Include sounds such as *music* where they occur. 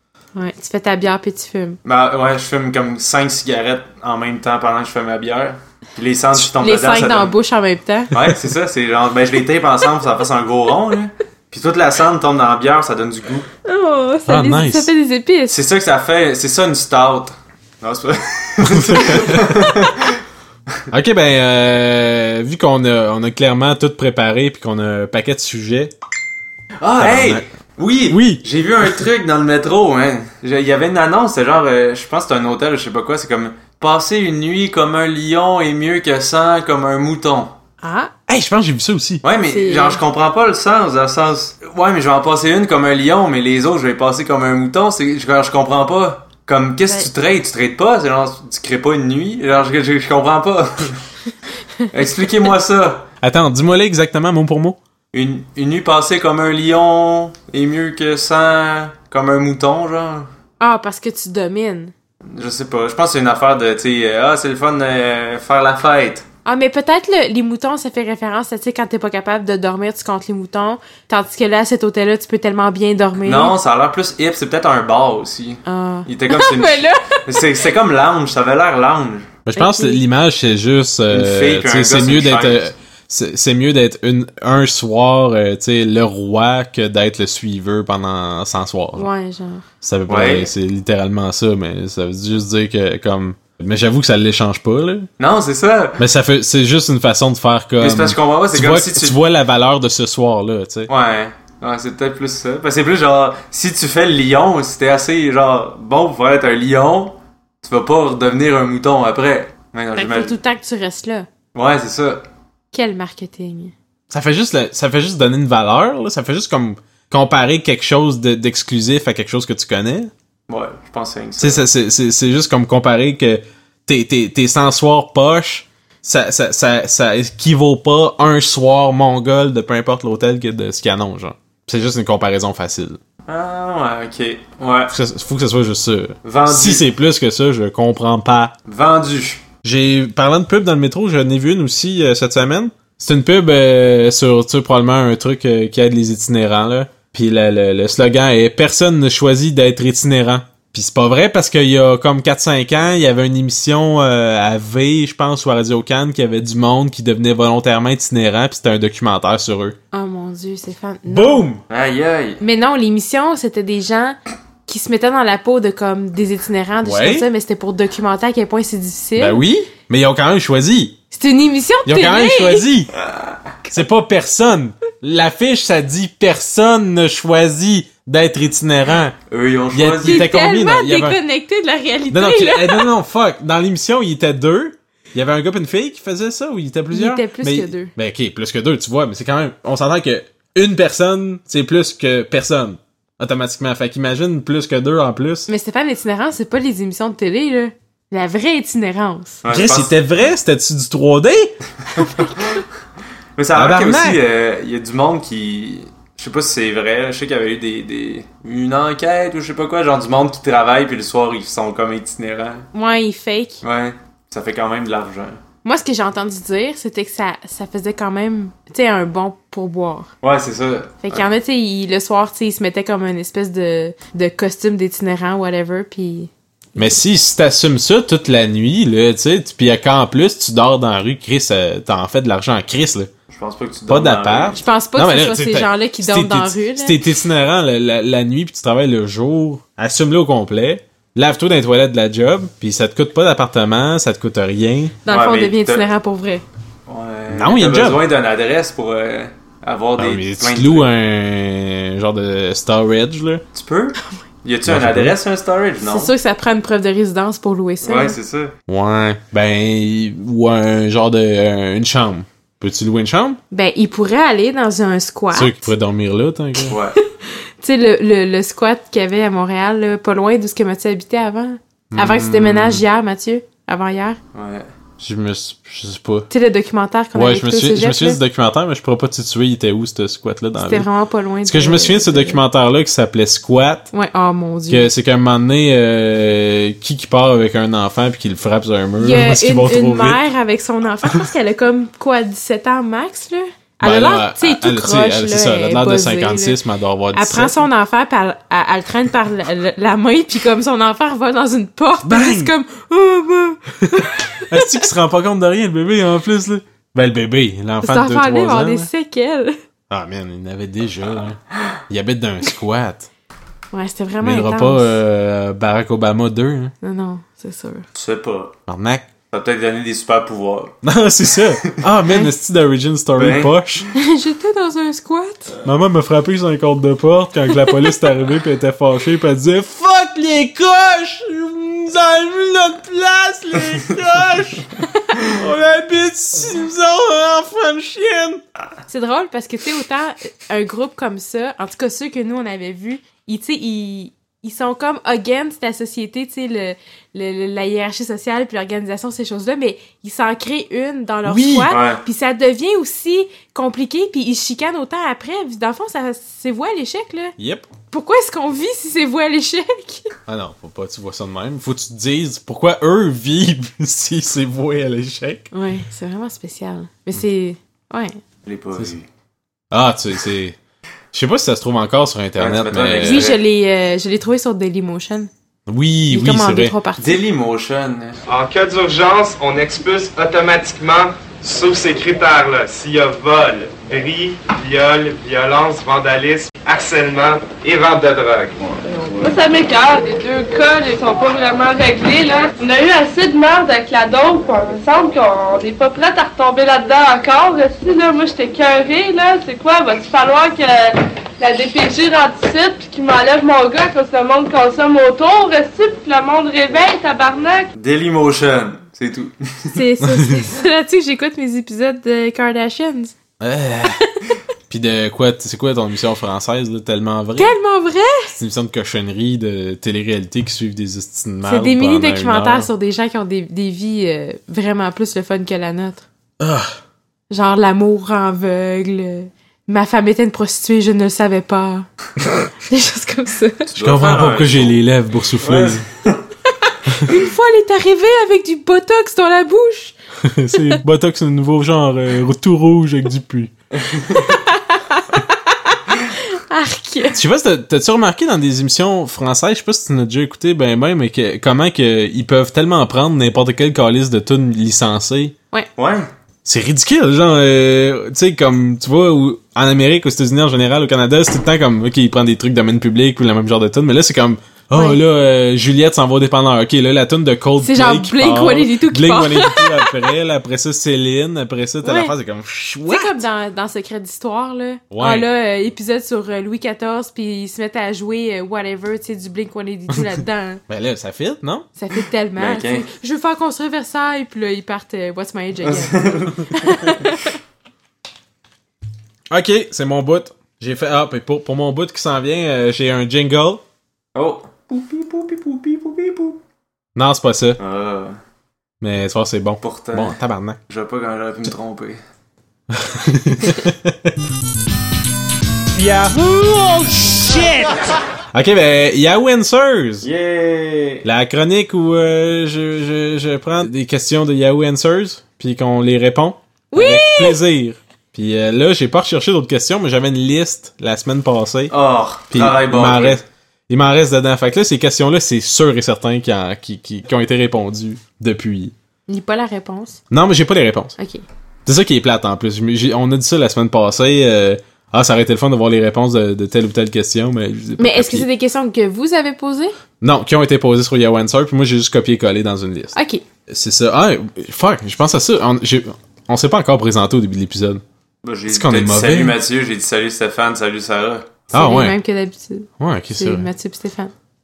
Ouais, tu fais ta bière puis tu fumes. Ben, ouais, je fume comme 5 cigarettes en même temps pendant que je fais ma bière. Puis les cendres qui tombent Les dedans, cinq ça dans la donne- bouche en même temps. Ouais, c'est ça. C'est genre, ben, je les tape ensemble, pour que ça fasse un gros rond, là. Puis toute la cendre tombe dans la bière, ça donne du goût. Oh, ça, Ah, les- nice. ça fait des épices. C'est ça que ça fait. C'est ça une stout. Non, c'est pas. Ok, ben, euh, vu qu'on a, on a clairement tout préparé puis qu'on a un paquet de sujets. Ah, hey! Tabarnak. Oui! Oui. J'ai vu un *laughs* truc dans le métro, hein. J'ai- Il y avait une annonce, c'est genre, euh, je pense que c'est un hôtel, je sais pas quoi, c'est comme passer une nuit comme un lion est mieux que 100 comme un mouton. Ah, Hey, je pense que j'ai vu ça aussi. Ouais, mais C'est- genre, je comprends pas le sens, dans le sens. Ouais, mais je vais en passer une comme un lion, mais les autres, je vais les passer comme un mouton. C'est, je, je comprends pas. Comme, qu'est-ce que tu traites? Tu traites pas? C'est genre, tu crées pas une nuit? Genre, je, je, je comprends pas. Expliquez-moi ça. Attends, dis-moi là exactement mot pour mot. Une, une nuit passée comme un lion est mieux que sans, comme un mouton, genre. ah parce que tu domines. Je sais pas. Je pense que c'est une affaire de, tu sais, euh, ah, c'est le fun de euh, faire la fête. Ah, mais peut-être le- les moutons, ça fait référence à, tu sais, quand t'es pas capable de dormir, tu comptes les moutons. Tandis que là, à cet hôtel-là, tu peux tellement bien dormir. Non, ça a l'air plus hip. C'est peut-être un bar aussi. Ah. Il était *laughs* comme, c'est une- Mais là, c'est, c'est comme lounge. Ça avait l'air lounge. Mais Ben, je pense Ok. que l'image, c'est juste. euh, Une fille puis tu un sais, gars c'est sur mieux une d'être. chaise. euh, c'est c'est mieux d'être une- un soir, euh, tu sais, le roi que d'être le suiveur pendant 100 soirs. genre. ouais, genre. Ça veut pas Ouais. dire- c'est littéralement ça, mais ça veut juste dire que, comme. Mais j'avoue que ça l'échange pas, là. Non, c'est ça. Mais ça fait, c'est juste une façon de faire comme. Mais c'est parce qu'on va voir, c'est tu, comme vois, si tu. tu vois la valeur de ce soir-là, tu sais. Ouais. Ouais, c'est peut-être plus ça. Parce que c'est plus genre, si tu fais le lion, si t'es assez genre bon pour pouvoir être un lion, tu vas pas redevenir un mouton après. Ouais, Fait que non, faut j'imagine. tout le temps que tu restes là. Ouais, c'est ça. Quel marketing. Ça fait juste, la- ça fait juste donner une valeur, là. Ça fait juste comme comparer quelque chose de- d'exclusif à quelque chose que tu connais. Ouais, je pense que c'est une- Tu sais, ça, c'est- c'est c'est juste comme comparer que tes- tes tes 100 soirs poche, ça, ça, ça, ça équivaut pas un soir mongol de peu importe l'hôtel que de Scanon, genre. C'est juste une comparaison facile. Ah, ouais, ok. Ouais. Faut que ce- faut que ce soit juste ça. Vendu. Si c'est plus que ça, je comprends pas. Vendu. J'ai parlant de pub dans le métro, j'en ai vu une aussi euh, cette semaine. C'est une pub euh, sur tu sais, probablement un truc euh, qui aide les itinérants là. Puis la- le, le slogan est personne ne choisit d'être itinérant. Puis c'est pas vrai parce qu'il y a comme 4-5 ans, il y avait une émission euh, à V, je pense, ou à Radio Cannes, qui avait du monde qui devenait volontairement itinérant, puis c'était un documentaire sur eux. Oh mon dieu, c'est fan. Non. Boom! Aïe, aïe. Mais non, l'émission, c'était des gens qui se mettaient dans la peau de comme des itinérants, des Ouais. choses comme ça, mais c'était pour documenter à quel point c'est difficile. Ben oui, mais ils ont quand même choisi. C'est une émission de Ils ont télé. quand même *laughs* choisi. C'est pas personne. L'affiche, ça dit personne ne choisit d'être itinérant. Eux, ils ont Il y a- choisi. il C'est était combien, tellement là? Il y avait un- déconnecté de la réalité. Non, non, qui- là. eh, non, non, fuck. Dans l'émission, il était deux. Il y avait un gars et une fille qui faisait ça ou il était plusieurs? était plus Mais- que deux. Ben, ok, plus que deux, tu vois, mais c'est quand même. On s'entend que une personne, c'est plus que personne. Automatiquement. Fait qu'imagine plus que deux en plus. Mais Stéphane, l'itinérance, c'est pas les émissions de télé, là. La vraie itinérance. Ouais, je Chris, pense- c'était vrai? C'était-tu du 3D? Mais ça a l'air qu'il y a Tabarnak. aussi, euh, il y a du monde qui. Je sais pas si c'est vrai, je sais qu'il y avait eu des, des- une enquête ou je sais pas quoi, genre du monde qui travaille puis le soir ils sont comme itinérants. Ouais, il fake. Ouais, ça fait quand même de l'argent. Moi, ce que j'ai entendu dire, c'était que ça, ça faisait quand même, tu sais, un bon pourboire. Ouais, c'est ça. Fait qu'il y en a, tu sais, ils- le soir, tu sais, ils se mettaient comme une espèce de, de costume d'itinérant, whatever, puis... Mais si, si t'assumes ça toute la nuit, là, tu sais, tu- pis qu'en plus tu dors dans la rue, Chris, euh, t'en fais de l'argent en Chris, là. Je pense pas que tu Pas dormes dans la d'appart. rue. Je pense pas Non, mais que là, ce soit tu sais, ces t'as- gens-là qui Si dorment t'es- dans la t'es- rue, là. Si t'es itinérant la, la- la nuit puis tu travailles le jour, assume-le au complet. Lave-toi dans les toilettes de la job, puis ça te coûte pas d'appartement, ça te coûte rien. Dans le Ouais, fond, on mais devient t'as- itinérant pour vrai. Ouais, Non, il y a t'as une job. besoin d'une adresse pour euh, avoir Ah, des. mais tu plein te de loues un trucs. genre de storage, là. Tu peux Y a-tu Non, une je peux. adresse, un storage Non. C'est sûr que ça prend une preuve de résidence pour louer ça. Ouais, là. c'est ça. Ouais. Ben, ou un genre de... euh, une chambre. Peux-tu louer une chambre? ben, ils pourraient aller dans un squat. Sûr qu'ils pourraient dormir là, tant que... Ouais. Tu sais, le, le, le squat qu'il y avait à Montréal, là, pas loin d'où ce que Mathieu habitait avant. Avant que tu Hmm. déménages hier, Mathieu. Avant hier. ouais. Je me... suis- Je sais pas. Tu sais, le documentaire qu'on Ouais, avait je me, écouté au suis, je me cégep, souviens là, du documentaire, mais je pourrais pas te situer, il était où, ce squat-là, dans la C'était ville. vraiment pas loin. Parce que je me souviens de ce documentaire-là qui s'appelait Squat, Ouais, oh mon dieu. que c'est qu'à un moment donné, euh, qui qui part avec un enfant puis qui le frappe sur un mur Il y a *laughs* parce qu'ils une, vont trop une vite. mère avec son enfant, je pense qu'elle a comme, quoi, 17 ans max, là? Ben, Elle a là, l'air, tu sais, elle- tout tu croche, sais, là. elle- C'est ça, elle a est l'air de buzzée, là. 56, mais elle doit avoir Elle 17. prend son enfant, puis elle, elle- elle le traîne par la, la- la main, puis comme son enfant va dans une porte, puis Bang! c'est comme... Oh, ben, *laughs* Est-ce qu'il se rend pas compte de rien, le bébé, en plus, là? Ben, le bébé, cet l'enfant de 2-3 enfant-là va ans. avoir des là. séquelles. Ah, man, il en avait déjà, là. Il habite dans un squat. Ouais, c'était Il vraiment mènera intense. pas euh, Barack Obama 2, hein. Non, non, c'est sûr. *laughs* Tu sais pas. Arnaque. Ça va peut-être donner des super pouvoirs. Non, c'est *laughs* ça. Ah, man, le style d'Origin Story Ben. poche. J'étais dans un squat. Maman m'a frappé sur un compte de porte quand que la police est arrivée pis elle était fâchée pis elle disait Fuck les coches! Vous nous enlevez notre place, les coches! On habite si nous avons un enfant de chienne! C'est drôle parce que, tu sais, autant un groupe comme ça, en tout cas ceux que nous, on avait vus, ils, tu sais, ils, ils sont comme against la société, tu sais, le, le- le- la hiérarchie sociale puis l'organisation, ces choses-là, mais ils s'en créent une dans leur Oui, squat. ouais. Puis ça devient aussi compliqué, puis ils se chicanent autant après. Puis Dans le fond, ça- c'est voué à l'échec, là. Yep. Pourquoi est-ce qu'on vit si c'est voué à l'échec? Ah non, faut pas que tu vois ça de même. Faut que tu te dises pourquoi eux vivent *laughs* si c'est voué à l'échec. *laughs* Ouais, c'est vraiment spécial. Mais c'est... Ouais. Je l'ai pas C'est- vu. Ah, tu sais, c'est. Je sais pas si ça se trouve encore sur Internet, Ouais, tu m'étonnes, mais. euh, Oui, je l'ai euh, je l'ai trouvé sur Dailymotion. Il Oui, est oui, comme en c'est deux, vrai. trois parties. Dailymotion. En cas d'urgence, on expulse automatiquement sous ces critères-là. S'il y a vol, bris, viol, violence, vandalisme, harcèlement et vente de drogue. Moi, ça m'écœure. Les deux cas, ils sont pas vraiment réglés, là. On a eu assez de merde avec la dope. Il me semble qu'on n'est pas prête à retomber là-dedans encore. Si, là, moi, j'étais cœurée, là. C'est quoi? Va-t-il falloir que la DPJ rentre ici puis qu'il m'enlève mon gars parce que le monde consomme autour? Si, puis que le monde réveille, tabarnak. Dailymotion. C'est tout. C'est c'est- c'est- c'est là-dessus que j'écoute mes épisodes de Kardashians. Euh. *laughs* Puis de quoi, c'est quoi ton émission française, là, tellement vrai? Tellement vrai! C'est une émission de cochonnerie, de télé-réalité qui suivent des estimations. C'est des mini-documentaires sur des gens qui ont des, des vies euh, vraiment plus le fun que la nôtre. Ah. Genre l'amour aveugle. euh, Ma femme était une prostituée, je ne le savais pas. des choses comme ça. Je comprends pas pourquoi j'ai les lèvres boursouflées. Une fois, elle est arrivée avec du botox dans la bouche. *laughs* c'est Botox, un nouveau genre, euh, tout rouge avec du puits. Arc! Je sais pas si t'as- t'as-tu remarqué dans des émissions françaises, je sais pas si tu en as déjà écouté, ben ben, mais que, comment que, ils peuvent tellement prendre n'importe quel calice de tunes licencées. Ouais. C'est ridicule, genre, euh, tu sais, comme, tu vois, où- en Amérique, aux États-Unis en général, au Canada, c'est tout le temps comme, ok, ils prennent des trucs domaine public ou le même genre de tunes, mais là, c'est comme, oh, Ouais. là, euh, Juliette s'en va au dépanneur, ok, là, la tune de Coldplay C'est genre qui Blink part, 182 qui Blink part. 182 après, là, après ça, Céline, après ça, t'as Ouais. la phrase, c'est comme, Tu chouette! sais, comme dans, dans Secret d'Histoire, là. Ouais. Ah, là, euh, épisode sur euh, Louis XIV, puis ils se mettent à jouer euh, whatever, tu sais, du Blink-182 là-dedans. Ben là, ça fit, non? Ça fait tellement. Ben, tu sais. ok. Je veux faire construire Versailles, puis là, ils partent euh, What's My Age *laughs* Again. Ok, c'est mon bout. J'ai fait. Ah, puis pour, pour mon bout qui s'en vient, euh, j'ai un jingle. Oh. Poupi, poupi, poupi, poupi, pou. Non, c'est pas ça. Ah. Mais ce soir, c'est bon. Pourtant, Bon, tabarnak. je vois pas comment j'aurais pu me tromper. Ok, ben, Yahoo Answers! Yeah! La chronique où euh, je, je, je prends des questions de Yahoo Answers, puis qu'on les répond. Oui! Avec plaisir! Puis euh, là, j'ai pas recherché d'autres questions, mais j'avais une liste la semaine passée. Oh, Puis travail il bon. m'en reste, il m'en reste dedans. Fait que là, ces questions-là, c'est sûr et certain qui, en- qui, qui, qui ont été répondues depuis. Lis pas la réponse. Non, mais j'ai pas les réponses. OK. C'est ça qui est plate en plus. Je me- j'ai- on a dit ça la semaine passée. euh, ah, ça aurait été le fun de voir les réponses de, de telle ou telle question, mais. je les ai pas Mais est-ce que copiées. c'est des questions que vous avez posées? Non, qui ont été posées sur Yahoo Answer, puis moi j'ai juste copié-collé dans une liste. OK. C'est ça. Ah, fuck, je pense à ça. On, j'ai- on s'est pas encore présenté au début de l'épisode. Bah, j'ai C'est dit qu'on est dit mauvais. salut Mathieu, j'ai dit salut Stéphane, salut Sarah. C'est Ah les ouais. mêmes que d'habitude. Ouais, ok, c'est C'est vrai. Mathieu et Stéphane.